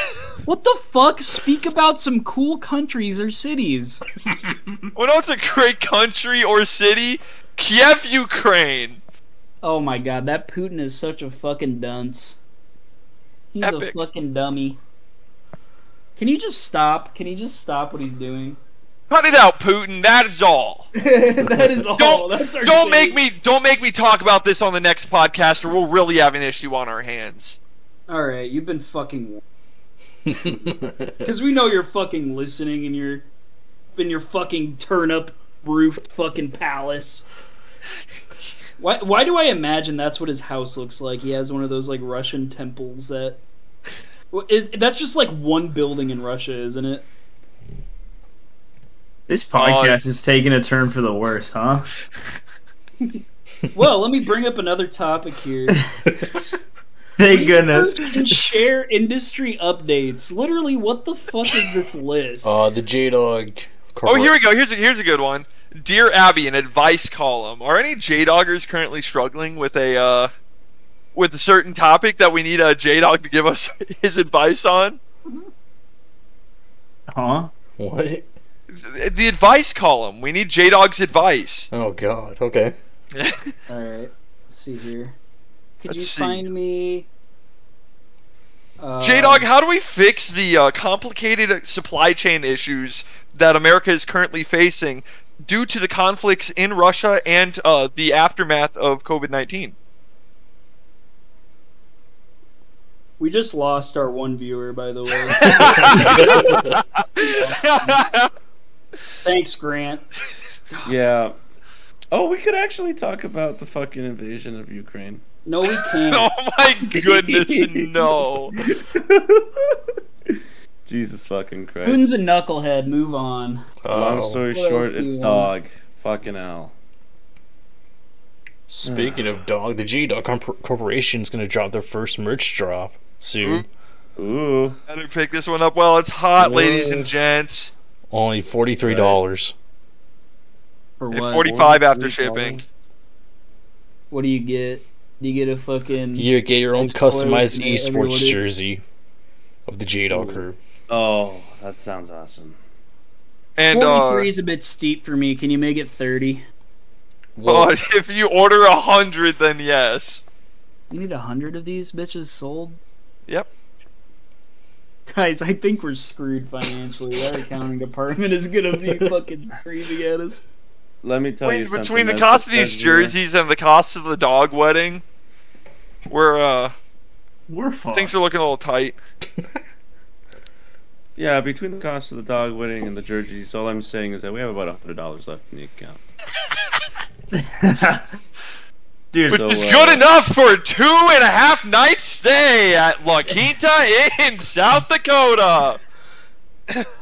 What the fuck? Speak about some cool countries or cities. Well, no, it's a great country or city. Kiev, Ukraine. Oh my god, that Putin is such a fucking dunce. He's Epic. a fucking dummy. Can you just stop? Can you just stop what he's doing? Cut it out, Putin. That's all. that is all. Don't- That's our Don't take. make me don't make me talk about this on the next podcast, or we'll really have an issue on our hands. All right, you've been fucking. Uh, Because we know you're fucking listening in your, in your fucking turn up roofed fucking palace. Why? Why do I imagine that's what his house looks like? He has one of those like Russian temples that. Well, Is that's just like one building in Russia, isn't it? This podcast is taking a turn for the worse, huh? Well, let me bring up another topic here. Thank goodness. Research and share industry updates. Literally, what the fuck is this list? Uh, the J Dog. Oh, here we go. Here's a here's a good one. Dear Abby, an advice column. Are any J Doggers currently struggling with a uh, with a certain topic that we need a J Dog to give us his advice on? Huh? What? The advice column. We need J Dog's advice. Oh God. Okay. All right, let's see here. Could Let's you see. find me? Uh, J Dog, how do we fix the uh, complicated supply chain issues that America is currently facing due to the conflicts in Russia and uh, the aftermath of COVID 19? We just lost our one viewer, by the way. Uh, Thanks, Grant. Yeah. Oh, we could actually talk about the fucking invasion of Ukraine. No, we can't. oh my goodness, no. Jesus fucking Christ. Moon's a knucklehead. Move on. Long Oh, story What short, else it's you want? dog. Fucking hell. speaking of dog, the J Dog Corp- Corporation's gonna drop their first merch drop soon. Hmm? Ooh. Better pick this one up while it's hot, ladies Whoa. and gents. Only forty three dollars. For At what? 45 after Three shipping. What do you get? Do you get a fucking? You get your own That's what I was customized gonna- esports everybody- jersey of the J Dog crew. Oh, that sounds awesome. And uh, 43 is a bit steep for me. Can you make it 30? well, oh, if you order a hundred, then yes. You need a hundred of these bitches sold. Yep. Guys, I think we're screwed financially. Our accounting department is gonna be fucking screaming at us. Let me tell you Wait, something. between the that's- cost of these that's really- jerseys and the cost of the dog wedding, we're uh We're fucked. things are looking a little tight. Yeah, between the cost of the dog wedding and the jerseys, all I'm saying is that we have about hundred dollars left in the account. Dude, Which So, is uh, good enough for two and a half nights stay at La Quinta in South Dakota.